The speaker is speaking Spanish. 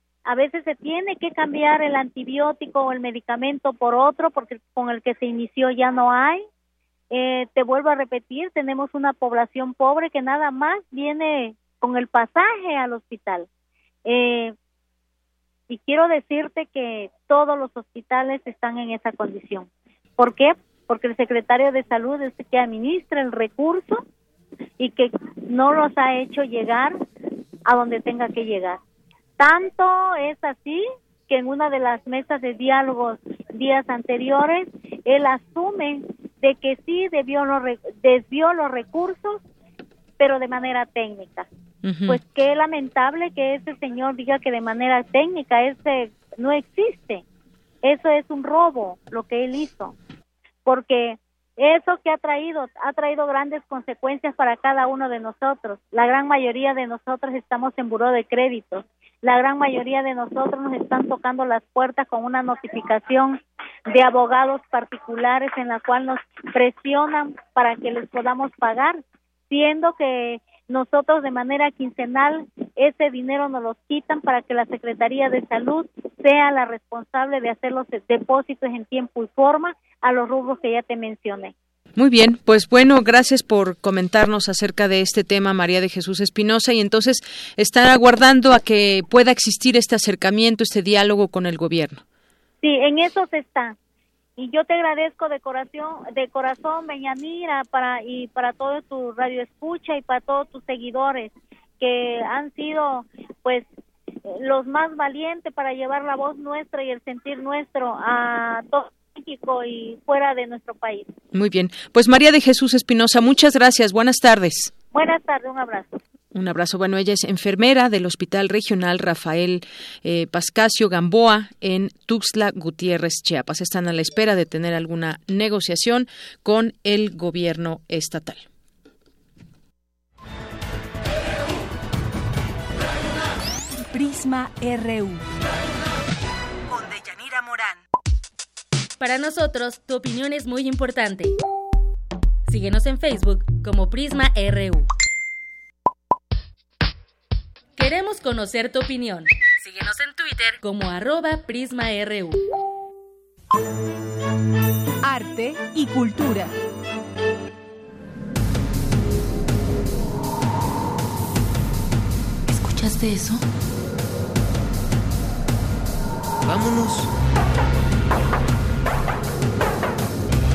a veces se tiene que cambiar el antibiótico o el medicamento por otro porque con el que se inició ya no hay. Eh, te vuelvo a repetir, tenemos una población pobre que nada más viene con el pasaje al hospital. Eh, y quiero decirte que todos los hospitales están en esa condición. ¿Por qué? Porque el secretario de salud es el que administra el recurso y que no los ha hecho llegar a donde tenga que llegar. Tanto es así que en una de las mesas de diálogos días anteriores, él asume de que sí debió desvió los recursos, pero de manera técnica. Pues qué lamentable que ese señor diga que de manera técnica ese no existe. Eso es un robo, lo que él hizo. Porque eso que ha traído, ha traído grandes consecuencias para cada uno de nosotros. La gran mayoría de nosotros estamos en buró de crédito. La gran mayoría de nosotros nos están tocando las puertas con una notificación de abogados particulares en la cual nos presionan para que les podamos pagar, siendo que nosotros de manera quincenal ese dinero nos lo quitan para que la Secretaría de Salud sea la responsable de hacer los depósitos en tiempo y forma a los rubros que ya te mencioné. Muy bien, pues bueno, gracias por comentarnos acerca de este tema, María de Jesús Espinosa, y entonces están aguardando a que pueda existir este acercamiento, este diálogo con el gobierno. Sí, en eso se está. Y yo te agradezco de corazón, de corazón, Beñamira, para y para todo tu radio escucha y para todos tus seguidores que han sido, pues, los más valientes para llevar la voz nuestra y el sentir nuestro a todo México y fuera de nuestro país. Muy bien. Pues María de Jesús Espinosa, muchas gracias. Buenas tardes. Buenas tardes, un abrazo. Un abrazo. Bueno, ella es enfermera del Hospital Regional Rafael eh, Pascasio Gamboa en Tuxtla Gutiérrez, Chiapas. Están a la espera de tener alguna negociación con el gobierno estatal. Prisma RU Para nosotros, tu opinión es muy importante. Síguenos en Facebook como Prisma RU. Queremos conocer tu opinión. Síguenos en Twitter como arroba PrismaRU. Arte y cultura. ¿Escuchaste eso? Vámonos.